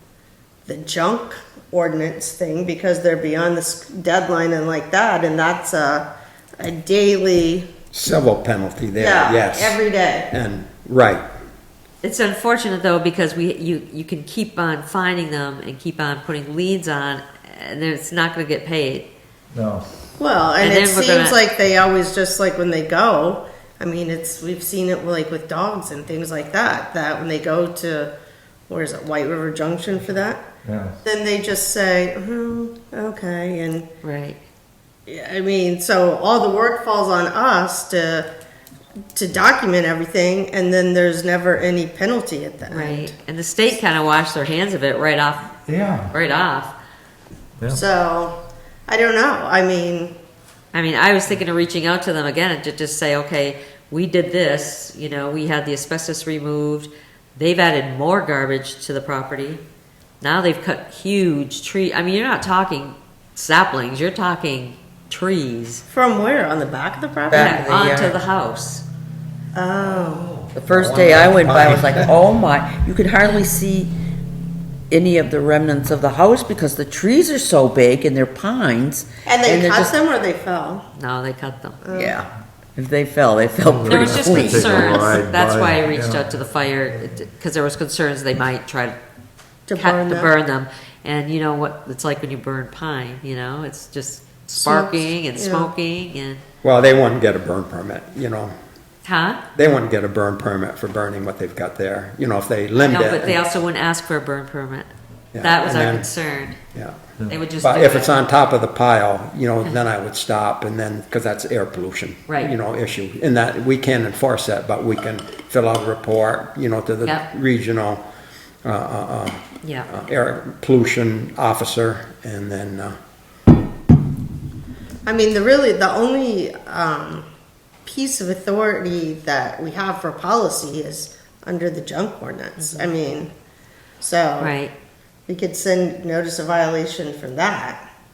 the junk ordinance thing because they're beyond this deadline and like that, and that's a a daily. civil penalty there, Yeah, yes. every day. And, right, It's unfortunate though because we you you can keep on finding them and keep on putting leads on, and then it's not going to get paid. No, Well, and, And it then we're seems gonna- like they always just like when they go. I mean, it's we've seen it like with dogs and things like that. That when they go to, where is it, White River Junction for that? yeah. Then they just say, hmm, okay, and Right. yeah, I mean, so all the work falls on us to to document everything, and then there's never any penalty at the Right. And the state kind of washed their hands of it right off. Yeah. Right off. Yeah. end. So I don't know. I mean, I mean, I was thinking of reaching out to them again and to just say, okay, we did this. You know, we had the asbestos removed. They've added more garbage to the property. Now they've cut huge tree. I mean, you're not talking saplings. You're talking trees from where on the back of the property? Back of the onto yard. the house. Oh, The first day I went by, I was like, oh my, you could hardly see any of the remnants of the house because the trees are so big and they're pines. and they they're cut just- them or they fell. No, they cut them. Yeah, if they fell, they Mm. fell pretty There was just Take a clean. concerns, ride that's by, why I reached yeah. out to the fire, because there was concerns they might try to To cut, burn to them. burn them. And you know what, it's like when you burn pine, you know, it's just sparking and yeah. smoking and, well, they wouldn't get a burn permit, you know. huh? they wouldn't get a burn permit for burning what they've got there, you know, if they No, limit it. but they also wouldn't ask for a burn permit. Yeah, That was and our then- concern. Yeah. They would just do But if it's it. on top of the pile, you know, then I would stop and then, because that's air pollution. Right. You know, issue, and that, we can't enforce that, but we can fill out a report, you know, to the Yep. regional, uh, uh, uh, Yeah, uh, air pollution officer and then, uh, I mean, the really the only um, piece of authority that we have for policy is under the junk ordinance. I mean, so Uh, right. we could send notice of violation from that.